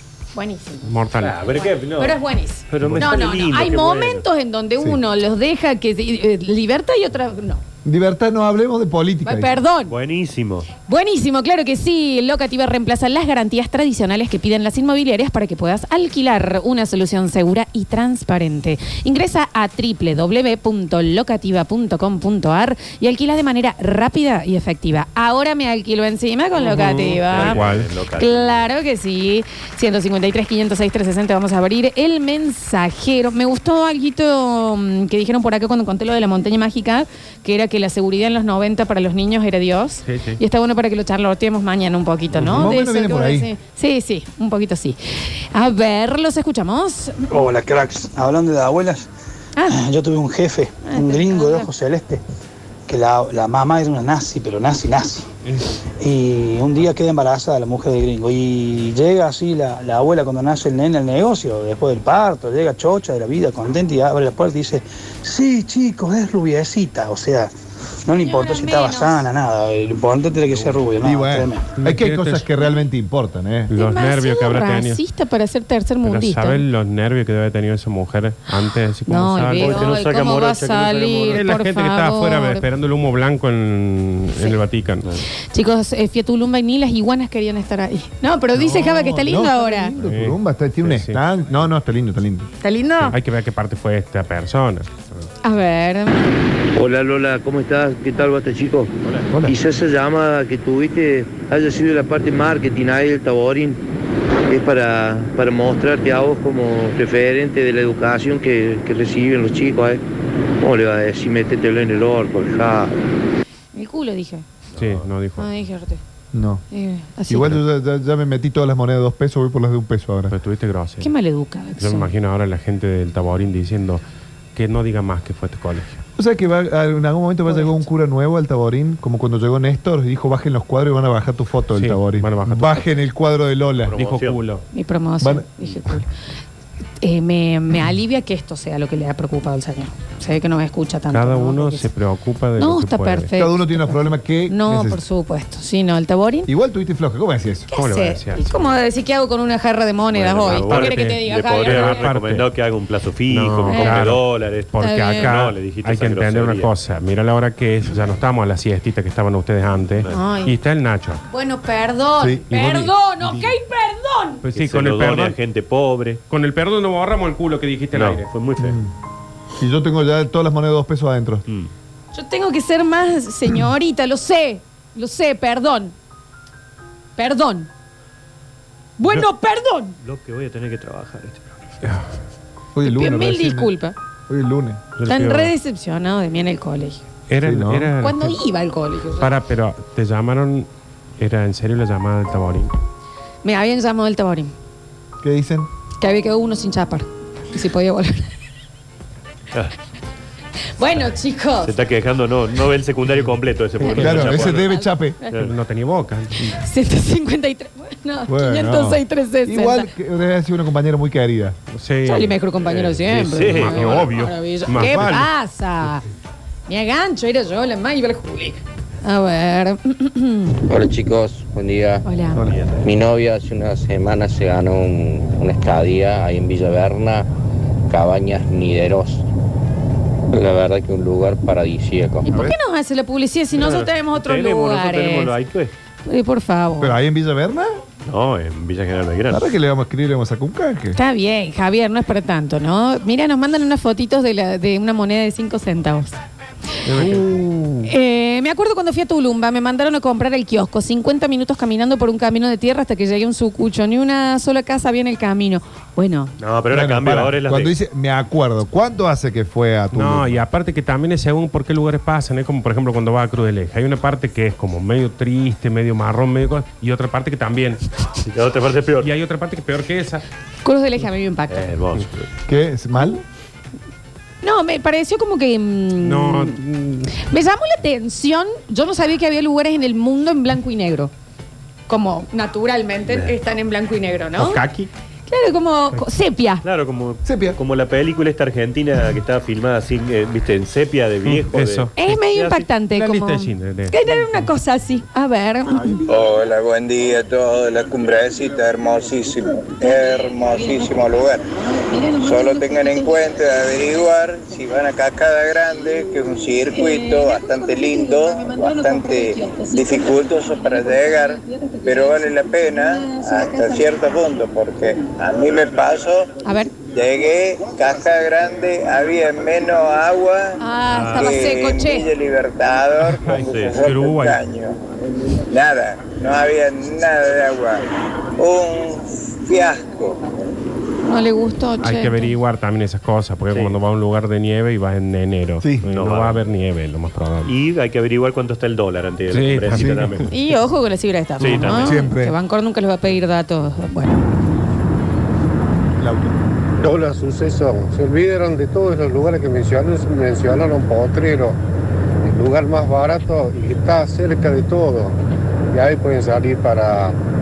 Buenísimo. Mortal. Ah, pero, qué- no. Pero es buenísimo. Pero me no, sale no, lindo, no. Hay qué bueno. momentos en donde Sí. uno los deja que se- eh, liberta y otra no. Libertad, no hablemos de política. Ay, Perdón. Buenísimo. Buenísimo, claro que sí. Locativa reemplaza las garantías tradicionales que piden las inmobiliarias para que puedas alquilar una solución segura y transparente. Ingresa a www.locativa.com.ar y alquila de manera rápida y efectiva. Ahora me alquilo encima con Locativa. tal cual. Ah, Claro que sí. 153, 506, 360. Vamos a abrir el mensajero. Me gustó algo mm, que dijeron por acá cuando conté lo de la montaña mágica, que era que la seguridad en los 90 para los niños era Dios. Sí, sí. Y está bueno para que lo charloteemos mañana un poquito, ¿no? Más o De menos eso viene que por vos ahí. decís. Sí, sí, un poquito sí. A ver, ¿los escuchamos? Hola cracks, hablando de abuelas, Ah, yo tuve un jefe, un gringo de ojos celeste, que la, la mamá era una nazi, pero nazi, nazi. Mm. Y un día queda embarazada la mujer del gringo y llega así la, la abuela cuando nace el nene al negocio, después del parto, llega chocha de la vida, contenta y abre la puerta y dice, sí chicos, es rubiecita, o sea, no le importó si estaba menos. sana, nada, lo importante era que sea rubia, Y no, bueno, tremendo. es que hay Imagínate. cosas que realmente importan, ¿eh? Los demasiado nervios que habrá tenido. racista para ser tercer Pero mundista. ¿saben los nervios que debe haber tenido esa mujer antes? Así como No, el sale? video, Porque no ay, saca ¿cómo va a morocha, que no saca salir? morocha. Es la Por gente que está favor. afuera esperando el humo blanco en, en el Vaticano. Chicos, eh, Fiatulumba y ni las iguanas querían estar ahí. No, pero dice Java que está lindo No, ahora. Lindo, Sí. Curumba, está- tiene un Sí, sí. stand. No, no, está lindo, está lindo. ¿Está lindo? Hay que ver qué parte fue esta persona. A ver. Hola Lola, ¿cómo estás? ¿Qué tal basta chico? Hola. Quizás esa llamada que tuviste haya sido la parte marketing ahí del Taborín. Es para, para mostrarte a vos como referente de la educación que, que reciben los chicos. ¿eh? ¿Cómo le va a decir métetelo en el orco? Ja? El culo dije. Sí, no dijo. No dije arte. No. Eh, así. Igual yo ya, ya- ya me metí todas las monedas de dos pesos, voy por las de un peso ahora. Pero estuviste grosero. Qué maleducado. que Yo me son. imagino ahora la gente del Taborín diciendo que no diga más que fue este colegio. O sea que va- en algún momento va a llegar un cura nuevo al Taborín, como cuando llegó Néstor y dijo bajen los cuadros y van a bajar tu foto del Sí, Taborín. van a bajar tu bajen el cuadro de Lola. Promoción. Dijo culo. Mi promoción. Van- Dije culo. Eh, me, me alivia que esto sea lo que le ha preocupado al señor. Se ve que no me escucha tanto. Cada ¿no? uno Porque se sí. preocupa de No, lo que está puede. perfecto. Cada uno tiene unos problemas que. No, neces- por supuesto. Sí, no, el taborín. Igual tuviste floja, ¿cómo decías eso? ¿Qué ¿Cómo le va a hace? decir al ¿Y señor? cómo decir qué hago con una jarra de monedas Bueno, hoy? ¿Qué aparte, quiere que te le diga, Le Javier? podría haber aparte. recomendado que haga un plazo fijo, No, que compre claro. dólares. Porque Está bien. acá No, le dijiste hay esa que entender una grosería. cosa. Mira la hora que es. Ya no estamos a la siestita que estaban ustedes antes. Ay. Y está el Nacho. Bueno, perdón. Sí, y vos Perdón, di- ok, di- perdón. Pues Que sí, se con lo el done perdón. a gente pobre. Con el perdón no borramos el culo que dijiste al No, aire. fue muy feo. Y yo tengo ya todas las monedas de dos pesos adentro. Mm. Yo tengo que ser más señorita, lo sé. Lo sé, perdón. Perdón. Bueno, perdón. Lo que voy a tener que trabajar este programa. Hoy es lunes. Mil recién, ¿eh? disculpas. Hoy es lunes. Yo le Están pido- re decepcionados de mí en el colegio. Era, Sí, Ah, ¿no? era- Cuando iba al colegio. yo. Para, pero te llamaron. Era en serio la llamada del Taborín. Me habían llamado del taborín. ¿Qué dicen? Que había quedado uno sin chapar. Y si podía volver. Ah, bueno, chicos. Se está quejando, no, no ve el secundario completo ese porque no se Claro, llama. ese debe chape. No tenía boca. 153. Bueno, Bueno, 506, 360. Igual que debe sido una compañera muy querida. Sí. Soy el mejor compañero Eh, siempre. sí, sí, Una más que obvio. maravilla. Más ¿Qué vale. pasa? Me agancho, era yo, la más iba la Juli. A ver. Hola chicos, buen día. Hola. Mi novia hace una semana se ganó un- una estadía ahí en Villa Berna, Cabañas Nideros. La verdad que un lugar paradisíaco. ¿Y por qué no hace la publicidad si nosotros tenemos otros Tenemos, nosotros lugares? tenemos los Aitue. Eh, por favor. Pero ahí en Villa Berna, No, en Villa General Belgrano. ahora que le vamos a escribir, le vamos a sacar un canje. Está bien, Javier, no es para tanto, ¿no? Mira, nos mandan unas fotitos de, la- de una moneda de 5 centavos. Eh, me acuerdo cuando fui a Tulumba, me mandaron a comprar el kiosco, 50 minutos caminando por un camino de tierra hasta que llegué a un sucucho, ni una sola casa había en el camino. Bueno, No, pero ahora Bueno, cambio, para, ahora es la Cuando dice, me acuerdo, ¿cuánto hace que fue a tu No, y aparte que también es según por qué lugares pasan. Es como, por ejemplo, cuando vas a Cruz del Eje. Hay una parte que es como medio triste, medio marrón, medio cosa, y otra parte que también. La otra parte es peor. Y hay otra parte que es peor que esa. Cruz del Eje a mí me impacta. Eh, hermoso. ¿Qué? ¿Es mal? No, me pareció como que... mm, No, Me llamó la atención, yo no sabía que había lugares en el mundo en blanco y negro. Como naturalmente están en blanco y negro, ¿no? ¿no? Kaki. Claro, como co- sepia. Claro, como, Sepia. como la película esta argentina que estaba filmada así, eh, viste, en sepia Mm, de viejo. de- eso. Es medio Sí, impactante. La como... lista de Schindler, de- Que era una cosa así. A ver. Hola, buen día a todos. La cumbrecita, hermosísimo, hermosísimo lugar. Solo tengan en cuenta de averiguar si van a Cascada Grande, que es un circuito bastante lindo, bastante dificultoso para llegar, pero vale la pena hasta cierto punto, porque a mí me pasó, A ver. llegué, Cascada Grande, había menos agua Ah, estaba que seco, en che. Villa Libertador, Ay, cuando sí, se rompe el Uruguay. caño. Nada, no había nada de agua. Un fiasco. No le gustó, che. Hay que averiguar también esas cosas, porque Sí. cuando vas a un lugar de nieve y vas en enero, Sí. eh, no, No va va. a haber nieve, lo más probable. Y hay que averiguar cuánto está el dólar antes de Sí, la cumbrecita también. también. Y ojo con la cifra esta. Sí, también. Siempre. Que Bancor nunca les va a pedir datos. Bueno. Laura. Hola, suceso. Se olvidaron de todos los lugares que mencionaron, mencionaron Potrero, el lugar más barato y que está cerca de todo. Y ahí pueden salir para eh,